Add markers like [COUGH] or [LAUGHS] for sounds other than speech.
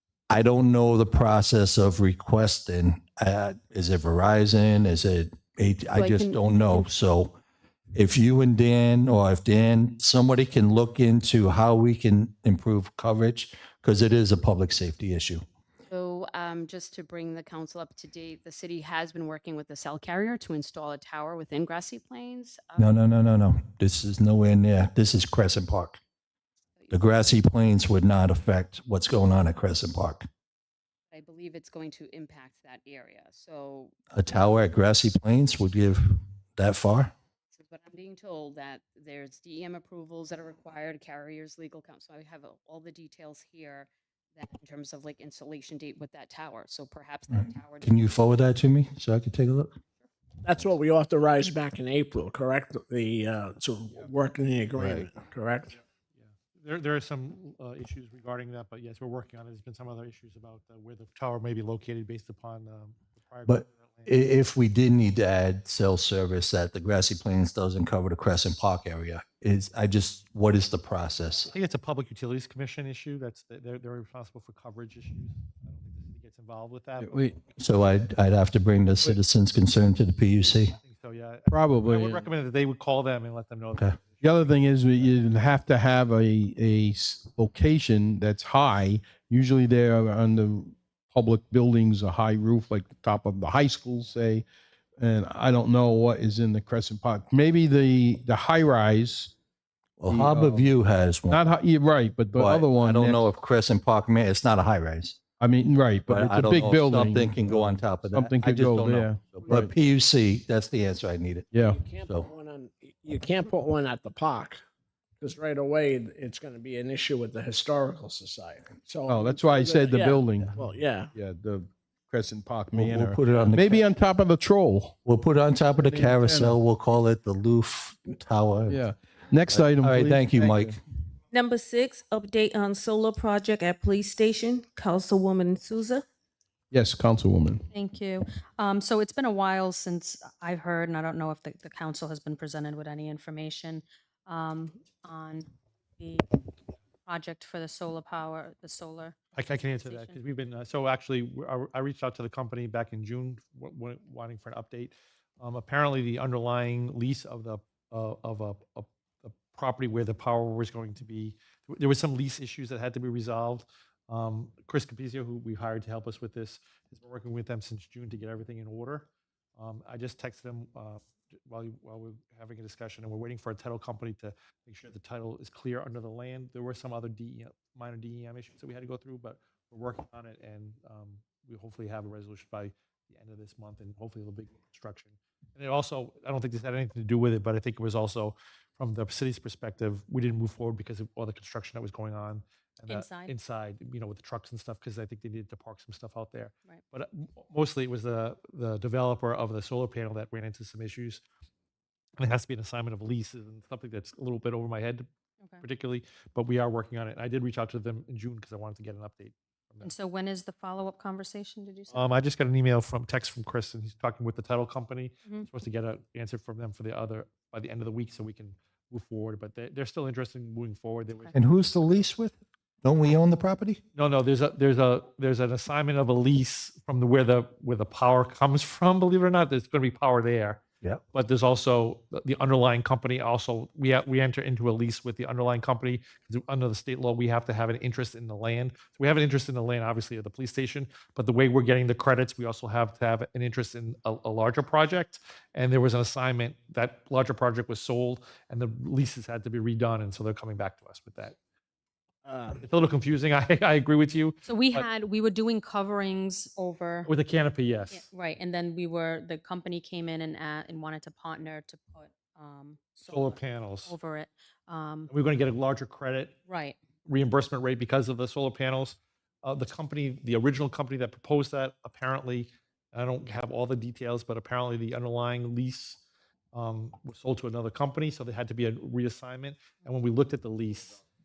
I don't know the process of requesting. Uh, is it Verizon? Is it? AT- I Well, I just can- don't know. So, if you and Dan, or if Dan, somebody can look into how we can improve coverage because it is a public safety issue. So um, just to bring the council up to date, the city has been working with the cell carrier to install a tower within grassy plains. um, No, no, no, no, no. This is nowhere near. This is Crescent Park. The grassy plains would not affect what's going on at Crescent Park. I believe it's going to impact that area. So A tower at Grassy Plains would give that far? this is what I'm being told, that there's DEM approvals that are required, carriers, legal counsel. I have all the details here that in terms of like installation date with that tower. So perhaps that tower. Can you forward that to me so I could take a look? That's what we authorized back in April, correct? The, uh, to work in the agreement, correct? There, there are some uh, issues regarding that, but yes, we're working on it. There's been some other issues about uh, where the tower may be located based upon um, the prior. But government I- land. if we did need to add cell service that the Grassy Plains doesn't cover the Crescent Park area, is I just, what is the process? I think it's a Public Utilities Commission issue. That's, th- they're, they're responsible for coverage issues. I don't think the city gets involved with that. but We So I'd, I'd have to bring the citizens' concern to the PUC. I think So, yeah. I probably. would recommend that they would call them and let them know. Okay. that- The other thing is we you have to have a, a s- location that's high. Usually they're on the public buildings, a high roof, like the top of the high school, say. And I don't know what is in the Crescent Park. Maybe the, the high rise, Well, The, Harbor uh, View has one. not, hi- you're right, but the but other one. I don't next- know if Crescent Park, may. it's not a high rise. I mean, right, but I it's don't a know big if building. Something can go on top of that. Something I could just go don't know. there. But Right. PUC, that's the answer I needed. Yeah. You can't So- put one on, you can't put one at the park, because right away, it's gonna be an issue with the historical society, so. Oh, that's why I said the Yeah. building. Well, yeah, Yeah, the Crescent Park We'll, we'll Manor. put it on the Maybe on top of the troll. we'll put it on top of the Put it in the carousel. We'll call it the Loof Tower. Yeah. Next item. All right, please. thank you, Mike. Number six, update on solar project at police station, Councilwoman Souza. Yes, Councilwoman. Thank you. Um, So it's been a while since I've heard, and I don't know if the, the council has been presented with any information um, on the project for the solar power, the solar. I I can answer that because Station. we've been, uh, so actually, w- I- I reached out to the company back in June wa- wa- wanting for an update. Um, Apparently, the underlying lease of the, uh, of a, a- a property where the power was going to be, w- there was some lease issues that had to be resolved. Um, Chris Capizio, who we hired to help us with this, has been working with them since June to get everything in order. Um, I just texted them uh, j- while, you- while we're having a discussion, and we're waiting for a title company to make sure the title is clear under the land. There were some other E DEM, minor DEM issues that we had to go through, but we're working on it, and um, we hopefully have a resolution by the end of this month, and hopefully it'll be construction. And it also, I don't think this had anything to do with it, but I think it was also, from the city's perspective, we didn't move forward because of all the construction that was going on. and that- Inside. Inside, you know, with the trucks and stuff, because I think they needed to park some stuff out there. Right. But uh, m- mostly it was the, the developer of the solar panel that ran into some issues. And it has to be an assignment of leases and something that's a little bit over my head Okay. particularly, but we are working on it. I did reach out to them in June because I wanted to get an update. from them. And so when is the follow-up conversation, did you say? Um, I just got an email from text from Chris and he's talking with the title company. Mhm. Supposed to get an answer from them for the other, by the end of the week so we can move forward, but they, they're still interested in moving forward. There was- And who's the lease with? Don't we own the property? No, no, there's a, there's a, there's an assignment of a lease from the, where the, where the power comes [LAUGHS] from, believe it or not, there's gonna be power there. Yep. But there's also the- the underlying company also, we, ha- we enter into a lease with the underlying company. 'cause Under the state law, we have to have an interest in the land. So we have an interest in the land, obviously, at the police station. But the way we're getting the credits, we also have to have an interest in a, a larger project. And there was an assignment, that larger project was sold and the leases had to be redone. And so they're coming back to us with that. uh, It's a little confusing. [LAUGHS] I, I agree with you. So we but- had, we were doing coverings over. With a canopy, Yeah, yes. Right, and then we were, the company came in and, a- and wanted to partner to put um, Solar panels. over it. Um, We're going to get a larger credit Right, reimbursement rate because of the solar panels. Uh, the company, the original company that proposed that, apparently, I don't have all the details, but apparently the underlying lease um, was sold to another company, so there had to be a reassignment. And when we looked at the lease,